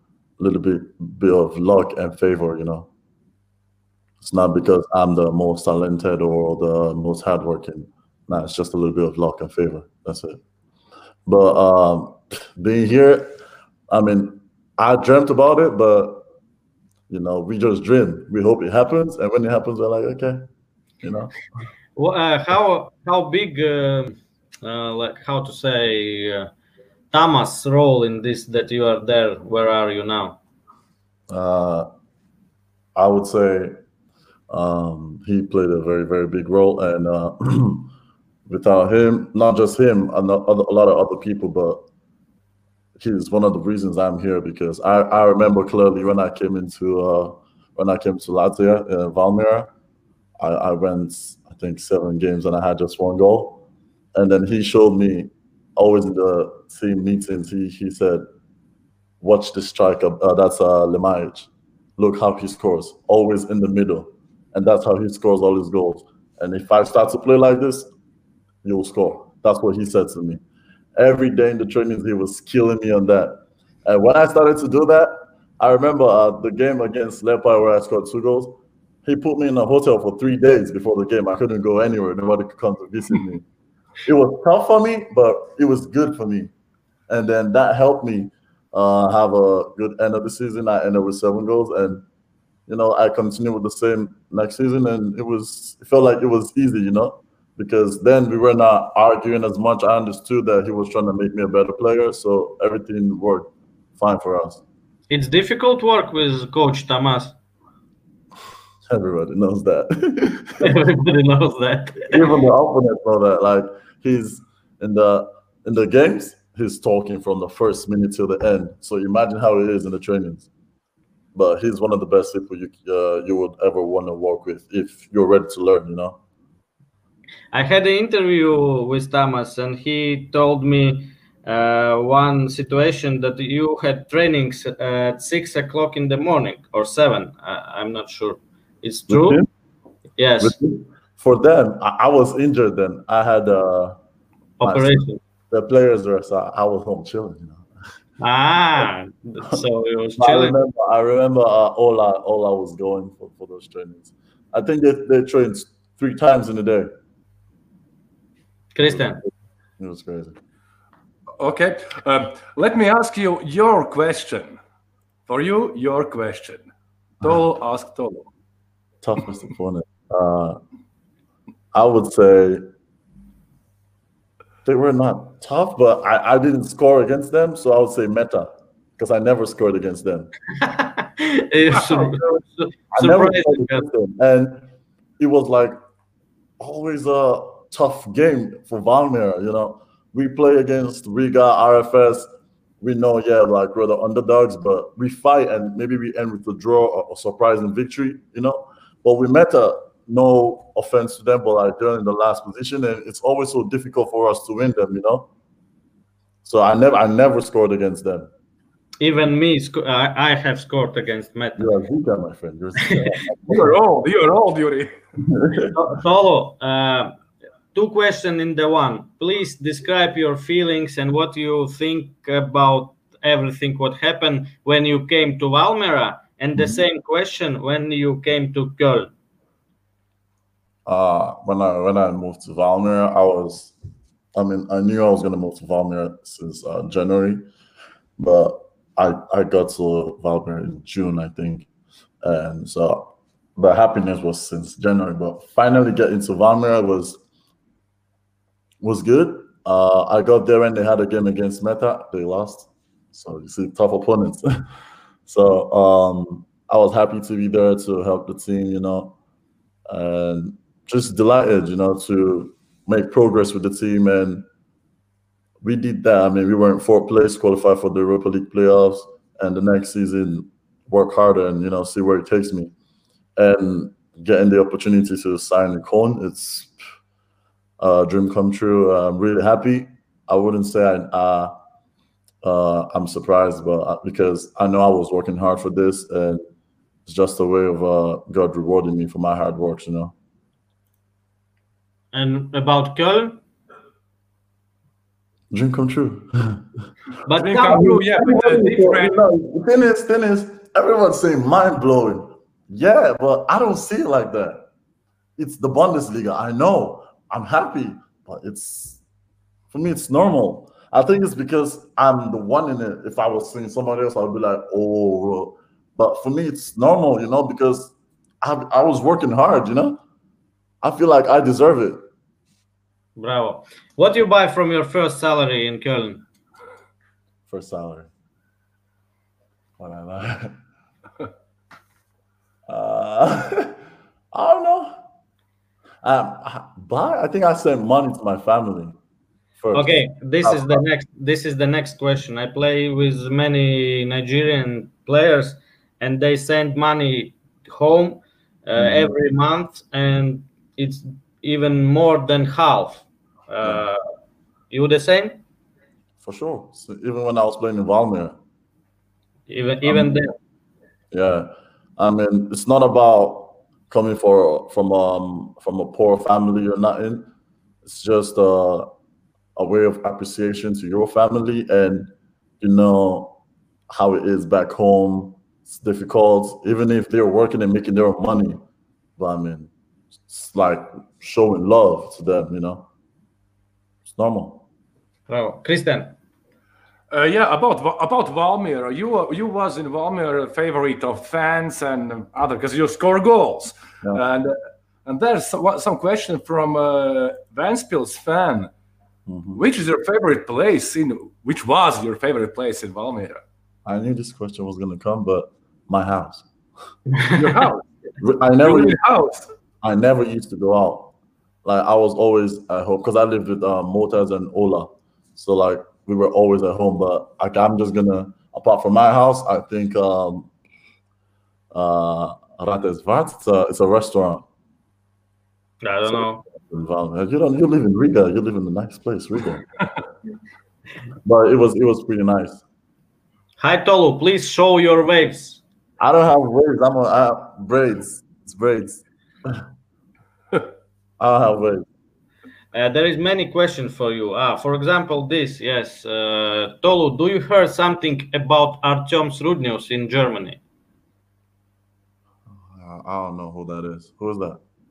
little bit bit of luck and favor. You know, it's not because I'm the most talented or the most hardworking. Nah, it's just a little bit of luck and favor. That's it. But um, being here, I mean, I dreamt about it, but you know, we just dream. We hope it happens, and when it happens, we're like, okay, you know. Wh- Uh, how how big, uh, uh, like how to say, uh, Thomas' role in this that you are there? Where are you now? Uh, I would say um, he played a very, very big role, and uh, without him, not just him, a no- other- a lot of other people, but he's one of the reasons I'm here because I, I remember clearly when I came into uh, when I came to Latvia, uh, Valmiera, I, I went I think seven games and I had just one goal, and then he showed me always in the team meetings. He he said, "Watch this striker. Uh, that's uh. Look how he scores. Always in the middle, and that's how he scores all his goals. And if I start to play like this, you'll score." That's what he said to me. Every day in the trainings, he was killing me on that. And when I started to do that, I remember uh, the game against Lepa where I scored two goals. He put me in a hotel for three days before the game. I couldn't go anywhere. Nobody could come to visit me. It was tough for me, but it was good for me. And then that helped me uh, have a good end of the season. I ended with seven goals, and you know I continued with the same next season, and it was it felt like it was easy, you know, because then we were not arguing as much. I understood that he was trying to make me a better player, so everything worked fine for us. It's difficult work with Coach Thomas. Everybody knows that. Everybody knows that. Even the opponents know that. Like he's in the in the games, he's talking from the first minute till the end. So imagine how it is in the trainings. But he's one of the best people you uh, you would ever want to work with if you're ready to learn. You know. I had an interview with Thomas, and he told me uh, one situation that you had trainings at six o'clock in the morning or seven. I, I'm not sure. It's true. Yes, For them, I, I was injured then. I had uh, operation. the players were. so I was home chilling. You know. Ah, so it was I chilling. remember, I remember uh, all I all I was going for, for those trainings. I think they, they trained three times in a day. Christian, It was crazy. Okay. Um, let me ask you your question. For you, your question. Tolu ask Tolu. toughest opponent. Uh, I would say they were not tough, but I, I didn't score against them, so I would say Metta because I never scored against them. it's sur- sur- I never scored against them, and it was like always a tough game for Valmiera. You know, we play against Riga, RFS. We know, yeah, like we're the underdogs, but we fight and maybe we end with a draw or a surprising victory. You know, but we met a no offense to them, but like they're in the last position, and it's always so difficult for us to win them, you know. So I never, I never scored against them. Even me, sco- I, I have scored against Metta. You're a Zika, my friend. You're. You're old. You're old, Yuri. Solo, uh, two questions in the one. Please describe your feelings and what you think about everything what happened when you came to Valmiera, and the same question when you came to Köln. uh, when I when I moved to Valmiera, I was, I mean, I knew I was gonna move to Valmiera since uh, January, but I I got to Valmiera in June, I think, and so the happiness was since January. But finally getting to Valmiera was was good. Uh, I got there and they had a game against Metta. They lost, so you see, tough opponents. so um, I was happy to be there to help the team, you know, and just delighted, you know, to make progress with the team. And we did that. I mean, we were in fourth place, qualified for the Europa League playoffs, and the next season work harder and you know see where it takes me. And getting the opportunity to sign a Cone, it's a dream come true. I'm really happy. I wouldn't say I, uh, uh, I'm surprised, but uh, because I know I was working hard for this, and it's just a way of uh, God rewarding me for my hard work, you know. And about Köln, Dream come true. but Dream come true, yeah, but different. The thing is, thing is, everyone's saying mind blowing. Yeah, but I don't see it like that. It's the Bundesliga. I know. I'm happy, but it's for me, it's normal. I think it's because I'm the one in it. If I was seeing somebody else, I'd be like, oh. But for me, it's normal, you know, because I, I was working hard, you know. I feel like I deserve it. Bravo. What do you buy from your first salary in Köln? First salary. What I like. uh, I don't know. Um, I- but I think I sent money to my family. First. Okay, this is the next. This is the next question. I play with many Nigerian players, and they send money home uh, Mhm. every month, and it's even more than half. Uh, you the same? for sure. So even when I was playing in Valmir, Even even Um, then. yeah. I mean, it's not about coming for from um from a poor family or nothing. It's just uh, a way of appreciation to your family and you know how it is back home. It's difficult, even if they're working and making their own money. But I mean, it's like showing love to them, you know. It's normal. Bravo, Christian. Uh, yeah, about about Valmiera. You you was in Valmiera favorite of fans and other because you score goals. Yeah. And uh, and there's some, some question from uh, Ventspils fan. Mhm. Which is your favorite place in? Which was your favorite place in Valmiera? I knew this question was gonna come, but my house. Your house. I never Your house. I never used to go out. Like I was always at home because I lived with um, Motaz and Ola, so like we were always at home. But like I'm just gonna, apart from my house, I think um, uh, Ratesvat. It's a it's a restaurant. I don't know. You don't. You live in Riga. You live in a nice place, Riga. but it was it was pretty nice. Hi Tolu, please show your waves. I don't have waves. I'm a I have braids. It's braids. I don't have waves. Uh, there is many questions for you. Ah, for example, this. Yes, uh, Tolu, do you hear something about Artjoms Rudņevs in Germany? Uh, I don't know who that is. Who is that?